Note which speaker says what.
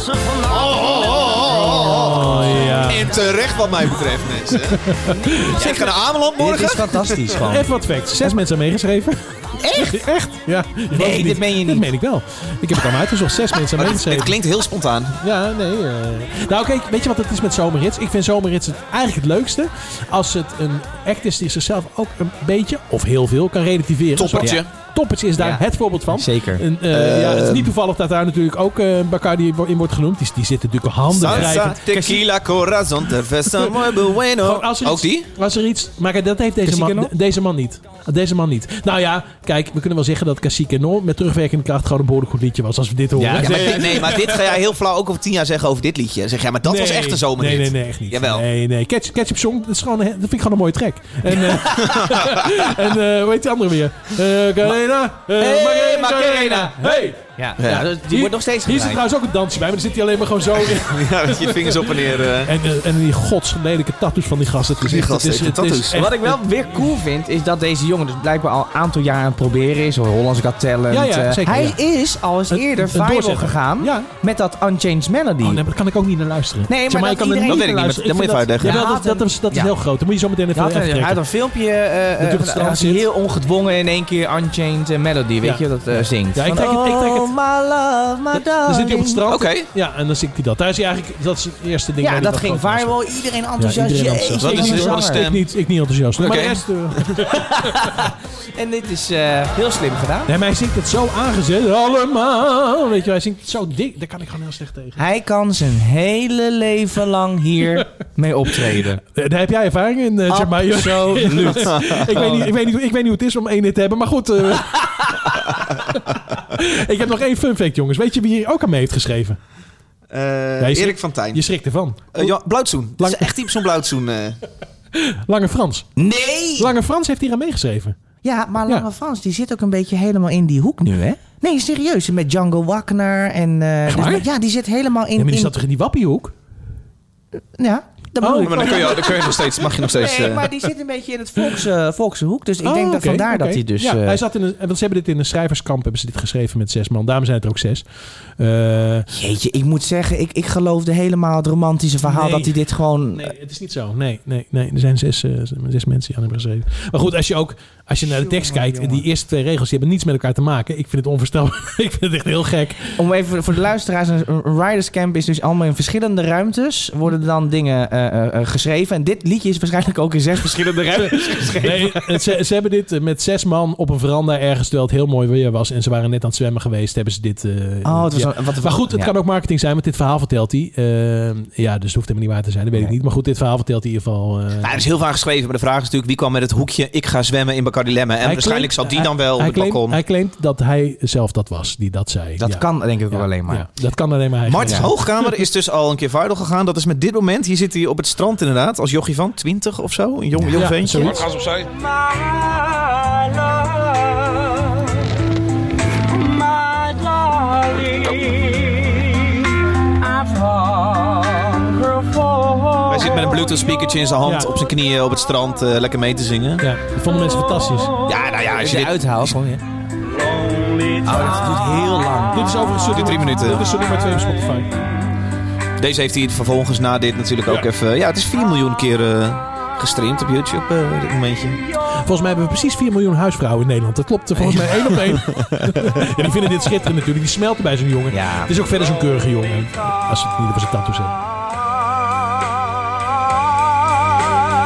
Speaker 1: Oh, ja.
Speaker 2: En terecht wat mij betreft, mensen. Ja, ik ga naar Ameland morgen.
Speaker 3: Dit is fantastisch gewoon.
Speaker 1: Even wat facts. Zes mensen hebben meegeschreven. Echt? Echt? Ja. Je gelooft het
Speaker 3: dit meen je
Speaker 1: Dit
Speaker 3: niet.
Speaker 1: meen ik wel. Ik heb het allemaal uitgezocht. Zes mensen
Speaker 2: Maar
Speaker 1: hebben
Speaker 2: het, het
Speaker 1: meegeschreven.
Speaker 2: klinkt heel spontaan.
Speaker 1: Ja, nee. eh. Nou, oké. weet je wat het is met zomerrits? Ik vind zomerrits het eigenlijk het leukste. Als het een act is die zichzelf ook een beetje, of heel veel, kan relativeren.
Speaker 2: Toppertje.
Speaker 1: Zoals- Toppertje is daar
Speaker 3: Ja.
Speaker 1: het voorbeeld van.
Speaker 3: Zeker. Ehm.
Speaker 1: En, eh, ja, het is niet toevallig dat daar natuurlijk ook eh Bacardi in wordt genoemd. Die, die zitten natuurlijk handen
Speaker 2: Salsa,
Speaker 1: wrijvend.
Speaker 2: tequila, corazon, cerveza, muy bueno.
Speaker 1: Gewoon Oh, als er
Speaker 2: Ook
Speaker 1: iets-
Speaker 2: die?
Speaker 1: Als er iets... Maar kijk, dat heeft deze
Speaker 3: Cacique
Speaker 1: man,
Speaker 3: Nol?
Speaker 1: de- deze man niet. Deze man niet. Nou ja, kijk, we kunnen wel zeggen dat Cacique Nol met terugwerkende kracht gewoon een behoorlijk goed liedje was. Als we dit horen.
Speaker 2: Ja, maar dit- nee, maar dit ga jij heel flauw ook over tien jaar zeggen over dit liedje. Zeg jij, maar dat was
Speaker 1: Nee.
Speaker 2: echt een zomerhit.
Speaker 1: Nee, nee, nee, echt niet.
Speaker 2: Jawel.
Speaker 1: Nee, nee. Catch, Ketchup Song, dat, is gewoon, een- dat vind ik gewoon een mooie track. En, eh, en eh, hoe heet die andere weer? Eh Carena. eh,
Speaker 3: Hey,
Speaker 1: Macarena.
Speaker 3: Macarena.
Speaker 1: Hey!
Speaker 3: Ja,
Speaker 2: Ja.
Speaker 3: ja. dus die wordt nog steeds
Speaker 1: Hier zit
Speaker 3: gedraaid.
Speaker 1: trouwens ook een dansje bij, maar dan zit hij alleen maar gewoon zo in.
Speaker 2: Ja, met je vingers op en neer. eh.
Speaker 1: En, eh, en die godsledelijke tattoos van die gasten. Het is
Speaker 2: Die
Speaker 1: echt-
Speaker 2: gasten
Speaker 1: het is-
Speaker 2: heeft de
Speaker 1: het is
Speaker 2: tattoos.
Speaker 1: echt-
Speaker 3: Wat ik wel weer cool vind, is dat deze jongen dus blijkbaar al een aantal jaar aan het proberen is. Hollands Got Talent.
Speaker 1: Ja, ja,
Speaker 3: eh,
Speaker 1: zeker,
Speaker 3: hij
Speaker 1: ja.
Speaker 3: is al eens eerder
Speaker 1: een
Speaker 3: viral
Speaker 1: doorzetter.
Speaker 3: gegaan
Speaker 1: Ja.
Speaker 3: met dat Unchanged Melody.
Speaker 1: Oh, nee, maar daar kan ik ook niet naar luisteren.
Speaker 3: Nee,
Speaker 1: Zeg
Speaker 3: maar
Speaker 1: ik
Speaker 3: dat
Speaker 1: kan er niet
Speaker 3: iedereen- Dat
Speaker 1: naar
Speaker 2: weet ik niet,
Speaker 1: luisteren.
Speaker 2: maar dat moet je
Speaker 1: Ik
Speaker 2: even
Speaker 1: vind
Speaker 2: uitleggen.
Speaker 1: Ja,
Speaker 3: Ja,
Speaker 1: dat, dat, is, dat is
Speaker 3: ja.
Speaker 1: heel groot. Dan moet je zo meteen even
Speaker 3: Hij had een, hij had
Speaker 1: uittrekken.
Speaker 3: een filmpje eh,
Speaker 1: Dat doet
Speaker 3: eh,
Speaker 1: het
Speaker 3: van-
Speaker 1: straks
Speaker 3: als hij
Speaker 1: zit.
Speaker 3: heel ongedwongen in één keer Unchained eh, Melody, weet
Speaker 1: Ja.
Speaker 3: je, dat eh, zingt.
Speaker 1: Ja, ik
Speaker 3: Van,
Speaker 1: trek het- ik trek het.
Speaker 3: Oh, my love, my darling.
Speaker 1: Dan zit hij op het strand.
Speaker 2: Oké.
Speaker 1: Ja, en dan zingt hij dat. Daar is hij eigenlijk, dat is het eerste ding.
Speaker 3: Ja,
Speaker 1: waar hij
Speaker 3: dat ging
Speaker 1: groot was.
Speaker 3: viral. Iedereen enthousiast.
Speaker 1: iedereen enthousiast.
Speaker 3: Jeetje,
Speaker 2: Dat is
Speaker 3: wat een
Speaker 2: heel
Speaker 3: zanger.
Speaker 2: stem.
Speaker 1: Ik niet, ik niet enthousiast. Maar
Speaker 2: Oké.
Speaker 1: de rest... eh,
Speaker 3: En dit is eh, heel slim gedaan.
Speaker 1: Nee, maar hij zingt het zo aangezet. Allemaal. Weet je, hij zingt het zo dik. Daar kan ik gewoon heel slecht tegen.
Speaker 3: Hij kan zijn hele leven lang hier mee optreden.
Speaker 1: Eh, Daar heb jij ervaring in, eh, zeg maar.
Speaker 3: Absoluut.
Speaker 1: ik, weet niet, ik, weet niet, hoe- ik weet niet hoe het is om één hit te hebben, maar goed. eh, Ik heb nog één fun fact, jongens. Weet je wie hier ook aan mee heeft geschreven? Ja, je schrikt-
Speaker 2: Eh, Erik van Tijn.
Speaker 1: Je schrikt ervan.
Speaker 2: Eh, ja, Blauwtsoen. Dat is echt typisch zo'n Blauwtsoen. eh.
Speaker 1: Lange Frans.
Speaker 3: Nee!
Speaker 1: Lange Frans heeft hier aan meegeschreven.
Speaker 3: Ja, maar Lange Frans die zit ook een beetje helemaal in die hoek nu, hè? Nee, serieus. Met Django Wagner en... eh, dus-
Speaker 1: waar?
Speaker 3: ja, die zit helemaal in...
Speaker 1: ja, maar die
Speaker 3: in-
Speaker 1: zat toch in die wappiehoek?
Speaker 3: Ja, dat bedoel ik.
Speaker 2: Oh, maar dan kun je, dan kun je nog steeds, mag je nog steeds...
Speaker 3: Nee,
Speaker 2: eh,
Speaker 3: maar die zit een beetje in het volkse, volkse hoek. Dus ik
Speaker 1: Oh,
Speaker 3: denk dat
Speaker 1: oké,
Speaker 3: vandaar
Speaker 1: oké.
Speaker 3: dat hij dus...
Speaker 1: Ja,
Speaker 3: eh,
Speaker 1: hij zat in een, want ze hebben dit in een schrijverskamp hebben ze dit geschreven met zes man. Daarom zijn het er ook zes. Eh,
Speaker 3: Jeetje, ik moet zeggen, ik, ik geloofde helemaal het romantische verhaal
Speaker 1: Nee.
Speaker 3: dat hij dit gewoon...
Speaker 1: Nee, het is niet zo. Nee, nee, nee. Er zijn zes, eh, zes mensen die aan hebben geschreven. Maar goed, als je ook als je naar de tekst kijkt, en die eerste twee regels die hebben niets met elkaar te maken. Ik vind het onvoorstelbaar. ik vind het echt heel gek.
Speaker 3: Om even voor de luisteraars, een een Riders Camp is dus allemaal in verschillende ruimtes. Worden dan dingen eh, eh, eh, geschreven. En dit liedje is waarschijnlijk ook in zes verschillende ruimtes geschreven.
Speaker 1: Nee, het- ze, ze hebben dit eh, met zes man op een veranda ergens, terwijl het heel mooi weer was. En ze waren net aan het zwemmen geweest, hebben ze dit... eh,
Speaker 3: Oh, het was
Speaker 1: ja.
Speaker 3: een- wat-
Speaker 1: maar goed, het
Speaker 3: ja.
Speaker 1: kan ook marketing zijn, want dit verhaal vertelt hij. Eh, ja, dus het hoeft helemaal niet waar te zijn, dat weet ik niet. Maar goed, dit verhaal vertelt hij in ieder geval... eh,
Speaker 2: nou, er is heel vaak geschreven, maar de vraag is natuurlijk... wie kwam met het hoekje, ik ga zwemmen in Bacardi Lemmen. En
Speaker 1: Hij
Speaker 2: waarschijnlijk
Speaker 1: claimt-
Speaker 2: zat die dan wel op
Speaker 1: hij
Speaker 2: het
Speaker 1: claimt,
Speaker 2: balkon.
Speaker 1: Hij claimt dat hij zelf dat was, die dat zei.
Speaker 3: Dat
Speaker 1: Ja.
Speaker 3: kan denk ik ook
Speaker 1: Ja,
Speaker 3: alleen maar.
Speaker 1: ja, dat kan alleen maar hij.
Speaker 2: Martens
Speaker 1: Ja.
Speaker 2: Hoogkamer is dus al een keer viral gegaan. Dat is met dit moment. Hier zit hij op het strand inderdaad. Als jochie van 20 of zo. Een jong, jong
Speaker 1: Ja,
Speaker 2: ventje.
Speaker 1: zoiets.
Speaker 4: Gas opzij.
Speaker 5: My darling, I've hungered for.
Speaker 2: Hij zit met een bluetooth speakertje in zijn hand op zijn knieën op het strand eh, lekker mee te zingen.
Speaker 1: Ja, dat vonden mensen fantastisch.
Speaker 2: Ja, nou ja, als je
Speaker 3: je
Speaker 2: dit...
Speaker 3: uithaalt. Gewoon, ja. Oh, dat duurt heel lang.
Speaker 1: Dit is overigens zoete
Speaker 2: Drie minuten.
Speaker 1: Dit is zoete nummer 2 op Spotify.
Speaker 2: Deze heeft hij vervolgens na dit natuurlijk ook even... Ja, het is 4 miljoen keer eh, gestreamd op YouTube eh, dit momentje.
Speaker 1: Volgens mij hebben we precies 4 miljoen huisvrouwen in Nederland. Dat klopt er volgens mij één op één. ja, die vinden dit schitterend natuurlijk. Die smelten bij zo'n jongen. Het is ook verder zo'n keurige jongen. Als het niet op zijn tattoo zit.